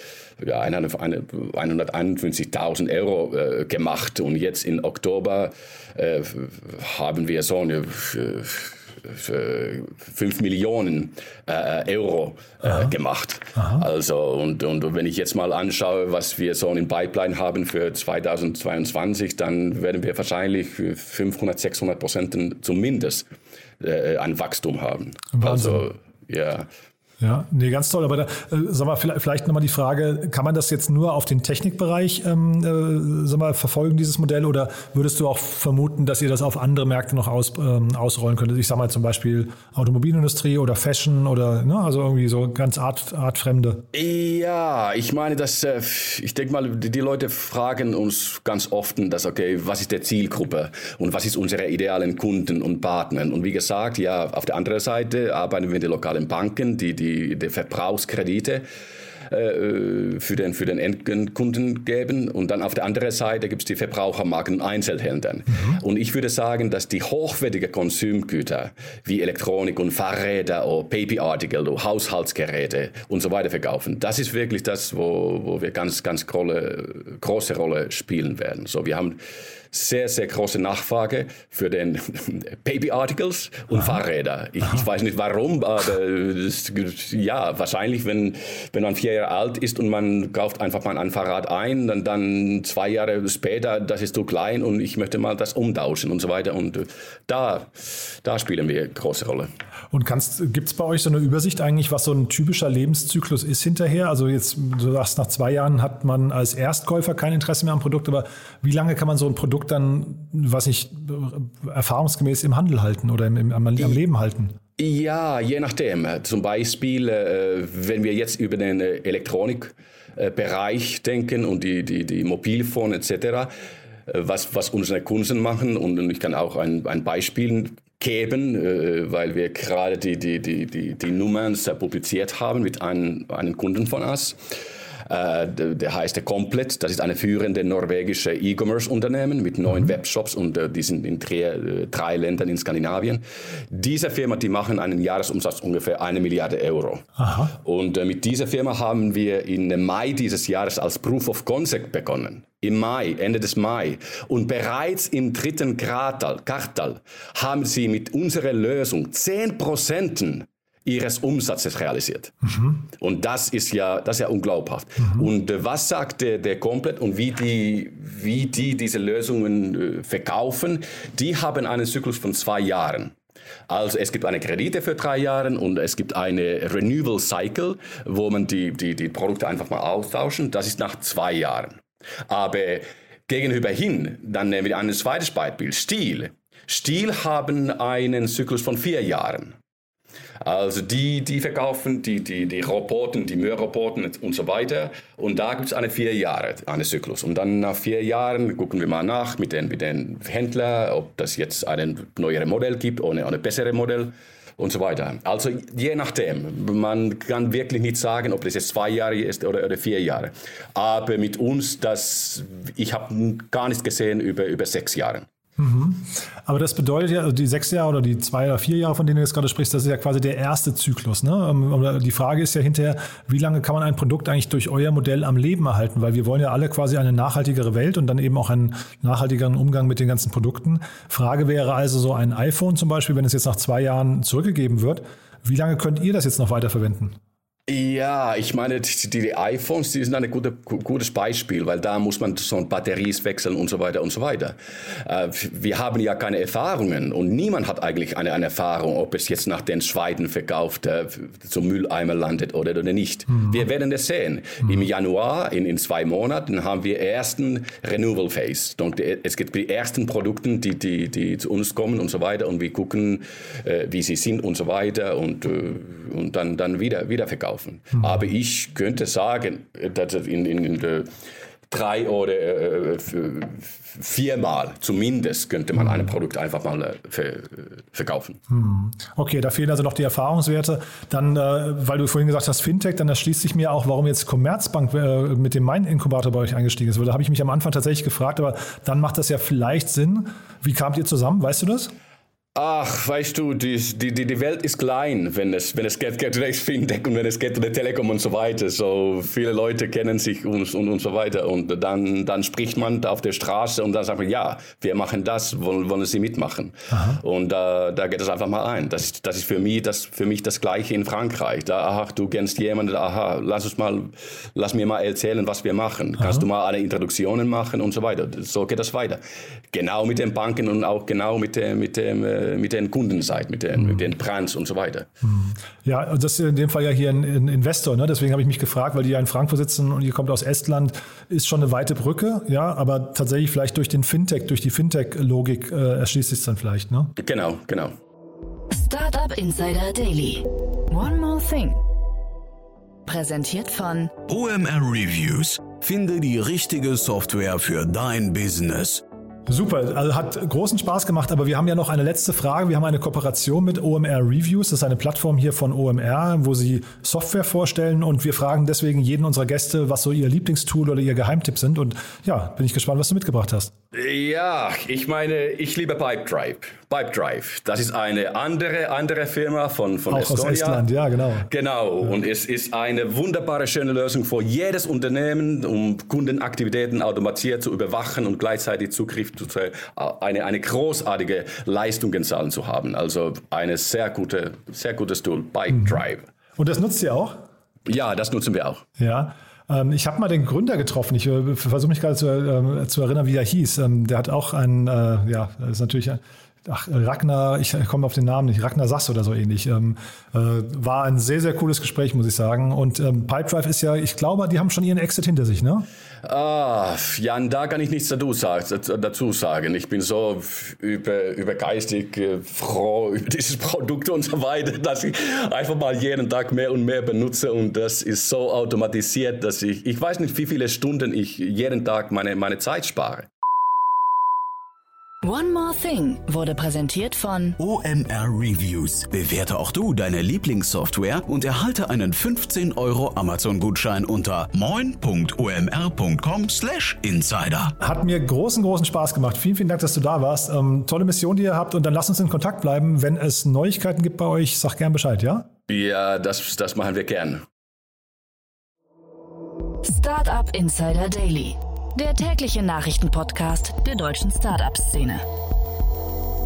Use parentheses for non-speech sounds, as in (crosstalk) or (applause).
ja, 151.000 Euro äh, gemacht und jetzt im Oktober äh, haben wir so eine 5 Millionen äh, Euro äh, gemacht. Aha. Also, und, und wenn ich jetzt mal anschaue, was wir so in Pipeline haben für 2022, dann werden wir wahrscheinlich 500, 600 Prozent zumindest äh, an Wachstum haben. Wahnsinn. Also, ja. Ja, nee, ganz toll. Aber da, äh, sag mal, vielleicht, vielleicht nochmal die Frage, kann man das jetzt nur auf den Technikbereich ähm, äh, sag mal, verfolgen, dieses Modell, oder würdest du auch vermuten, dass ihr das auf andere Märkte noch aus, ähm, ausrollen könntet? Ich sag mal zum Beispiel Automobilindustrie oder Fashion oder ne, also irgendwie so ganz art, artfremde. Ja, ich meine, dass äh, ich denke mal, die, Leute fragen uns ganz oft, dass okay, was ist der Zielgruppe und was ist unsere idealen Kunden und Partner? Und wie gesagt, ja, auf der anderen Seite arbeiten wir mit den lokalen Banken, die die die, die Verbrauchskredite äh, für den, für den Endkunden geben. Und dann auf der anderen Seite gibt es die Verbrauchermarken und Einzelhändler. Mhm. Und ich würde sagen, dass die hochwertigen Konsumgüter wie Elektronik und Fahrräder oder Babyartikel oder Haushaltsgeräte und so weiter verkaufen, das ist wirklich das, wo, wo wir ganz, ganz große, große Rolle spielen werden. So, wir haben sehr, sehr große Nachfrage für den (laughs) Baby Articles und Aha. Fahrräder. Ich, ich, weiß nicht warum, aber das, ja, wahrscheinlich, wenn, wenn man vier Jahre alt ist und man kauft einfach mal ein Fahrrad ein, dann, dann zwei Jahre später, das ist zu klein und ich möchte mal das umtauschen und so weiter. Und äh, da, da spielen wir eine große Rolle. Und gibt es bei euch so eine Übersicht eigentlich, was so ein typischer Lebenszyklus ist hinterher? Also jetzt, du sagst, nach zwei Jahren hat man als Erstkäufer kein Interesse mehr am Produkt, aber wie lange kann man so ein Produkt Produkt dann, was ich erfahrungsgemäß im Handel halten oder im, im am, am Leben halten? Ja, je nachdem. Zum Beispiel, äh, wenn wir jetzt über den äh, Elektronikbereich denken und die, die, die Mobilfone etc., äh, was, was unsere Kunden machen, und ich kann auch ein, ein Beispiel geben, weil wir gerade die, die, die, die, die Nummern publiziert haben mit einem, einem Kunden von uns. Äh, der heißt Komplett. Das ist eine führende norwegische E-Commerce-Unternehmen mit neun mhm. Webshops und äh, die sind in drei, äh, drei, Ländern in Skandinavien. Diese Firma, die machen einen Jahresumsatz ungefähr eine Milliarde Euro. Aha. Und äh, mit dieser Firma haben wir im Mai dieses Jahres als Proof of Concept begonnen im Mai, Ende des Mai. Und bereits im dritten Quartal, Quartal haben sie mit unserer Lösung 10 Prozent ihres Umsatzes realisiert. Mhm. Und das ist ja, das ist ja unglaubhaft. Mhm. Und äh, was sagt der, der komplett und wie die, wie die diese Lösungen äh, verkaufen? Die haben einen Zyklus von zwei Jahren. Also es gibt eine Kredite für drei Jahre und es gibt eine Renewal Cycle, wo man die, die, die Produkte einfach mal austauschen. Das ist nach zwei Jahren. Aber gegenüber hin, dann nehmen wir ein zweites Beispiel, Stil. Stil haben einen Zyklus von vier Jahren. Also die, die verkaufen die, die, die Rapporten, die Müllrapporten und so weiter. Und da gibt es eine vier Jahre, einen Zyklus. Und dann nach vier Jahren gucken wir mal nach mit den, mit den Händlern, ob das jetzt ein neueres Modell gibt oder ein besseres Modell und so weiter. Also je nachdem. Man kann wirklich nicht sagen, ob das jetzt zwei Jahre ist oder, oder vier Jahre. Aber mit uns, das, ich habe gar nichts gesehen über, über sechs Jahre. Mhm. Aber das bedeutet ja, also die sechs Jahre oder die zwei oder vier Jahre, von denen du jetzt gerade sprichst, das ist ja quasi der erste Zyklus. Ne? Ähm, die Frage ist ja hinterher, wie lange kann man ein Produkt eigentlich durch euer Modell am Leben erhalten? Weil wir wollen ja alle quasi eine nachhaltigere Welt und dann eben auch einen nachhaltigeren Umgang mit den ganzen Produkten. Frage wäre also so ein iPhone zum Beispiel, wenn es jetzt nach zwei Jahren zurückgegeben wird, wie lange könnt ihr das jetzt noch weiterverwenden? Ja, ich meine, die, die iPhones, die sind ein gute, gutes Beispiel, weil da muss man so Batteries wechseln und so weiter und so weiter. Äh, wir haben ja keine Erfahrungen und niemand hat eigentlich eine, eine Erfahrung, ob es jetzt nach den zweiten verkauft äh, zum Mülleimer landet oder, oder nicht. Mhm. Wir werden es sehen. Mhm. Im Januar, in, in zwei Monaten, haben wir ersten Renewal Phase. Donc, es gibt die ersten Produkte, die, die, die zu uns kommen und so weiter und wir gucken, äh, wie sie sind und so weiter und, äh, und dann, dann wieder, wieder verkaufen kaufen. Mhm. Aber ich könnte sagen, dass in, in, in drei oder äh, viermal zumindest könnte man ein Produkt einfach mal äh, ver, verkaufen. Hm. Okay, da fehlen also noch die Erfahrungswerte. Dann, äh, weil du vorhin gesagt hast, Fintech, dann erschließt sich mir auch, warum jetzt Commerzbank äh, mit dem Main-Inkubator bei euch eingestiegen ist. Weil da habe ich mich am Anfang tatsächlich gefragt, aber dann macht das ja vielleicht Sinn. Wie kamt ihr zusammen? Weißt du das? Ach, weißt du, die, die, die Welt ist klein, wenn es, wenn es geht, geht um Fintech und wenn es geht die Telekom und so weiter. So viele Leute kennen sich und, und, und so weiter. Und dann, dann spricht man auf der Straße und dann sagt man, ja, wir machen das, wollen, wollen Sie mitmachen? Aha. Und äh, da geht es einfach mal ein. Das, das ist für mich das, für mich das Gleiche in Frankreich. Da, ach, du kennst jemanden, aha, lass uns mal, lass mir mal erzählen, was wir machen. Aha. Kannst du mal eine Introduktion machen und so weiter. So geht das weiter. Genau mit den Banken und auch genau mit dem, mit dem äh, mit den Kunden seid, mit den, mhm. mit den Brands und so weiter. Mhm. Ja, das ist in dem Fall ja hier ein, ein Investor, ne? deswegen habe ich mich gefragt, weil die ja in Frankfurt sitzen und ihr kommt aus Estland, ist schon eine weite Brücke, ja, aber tatsächlich vielleicht durch den Fintech, durch die Fintech-Logik äh, erschließt sich dann vielleicht, ne? Genau, genau. Startup Insider Daily. One more thing. Präsentiert von OMR Reviews. Finde die richtige Software für dein Business. Super, also hat großen Spaß gemacht, aber wir haben ja noch eine letzte Frage. Wir haben eine Kooperation mit OMR Reviews, das ist eine Plattform hier von OMR, wo sie Software vorstellen und wir fragen deswegen jeden unserer Gäste, was so ihr Lieblingstool oder ihr Geheimtipp sind und ja, bin ich gespannt, was du mitgebracht hast. Ja, ich meine, ich liebe Pipedrive. Pipedrive, das ist eine andere, andere Firma von, von Auch Estonia. aus Estland, ja, genau. Genau, ja. und es ist eine wunderbare, schöne Lösung für jedes Unternehmen, um Kundenaktivitäten automatisiert zu überwachen und gleichzeitig Zugriff zu eine, eine großartige Leistungszahlen zu haben. Also eine sehr gute, sehr gutes Tool, Pipedrive. Mhm. Und das nutzt ihr auch? Ja, das nutzen wir auch. Ja. Ähm, ich habe mal den Gründer getroffen. Ich äh, versuche mich gerade zu, äh, zu, erinnern, wie er hieß. Ähm, der hat auch ein, äh, ja, das ist natürlich ein, ach, Ragnar, ich komme auf den Namen nicht, Ragnar Sass oder so ähnlich. Ähm, äh, war ein sehr, sehr cooles Gespräch, muss ich sagen. Und ähm, Pipedrive ist ja, ich glaube, die haben schon ihren Exit hinter sich, ne? Ah, Jan, da kann ich nichts dazu sagen. Ich bin so über, übergeistig äh, froh (laughs) über dieses Produkt und so weiter, dass ich einfach mal jeden Tag mehr und mehr benutze und das ist so automatisiert, dass ich, ich weiß nicht, wie viele Stunden ich jeden Tag meine, meine Zeit spare. One More Thing wurde präsentiert von OMR Reviews. Bewerte auch du deine Lieblingssoftware und erhalte einen 15 Euro Amazon-Gutschein unter moin.omr.com/insider. Hat mir großen, großen Spaß gemacht. Vielen, vielen Dank, dass du da warst. Ähm, tolle Mission, die ihr habt und dann lasst uns in Kontakt bleiben. Wenn es Neuigkeiten gibt bei euch, sag gern Bescheid, ja? Ja, das, das machen wir gern. Startup Insider Daily der tägliche Nachrichtenpodcast der deutschen Startup-Szene.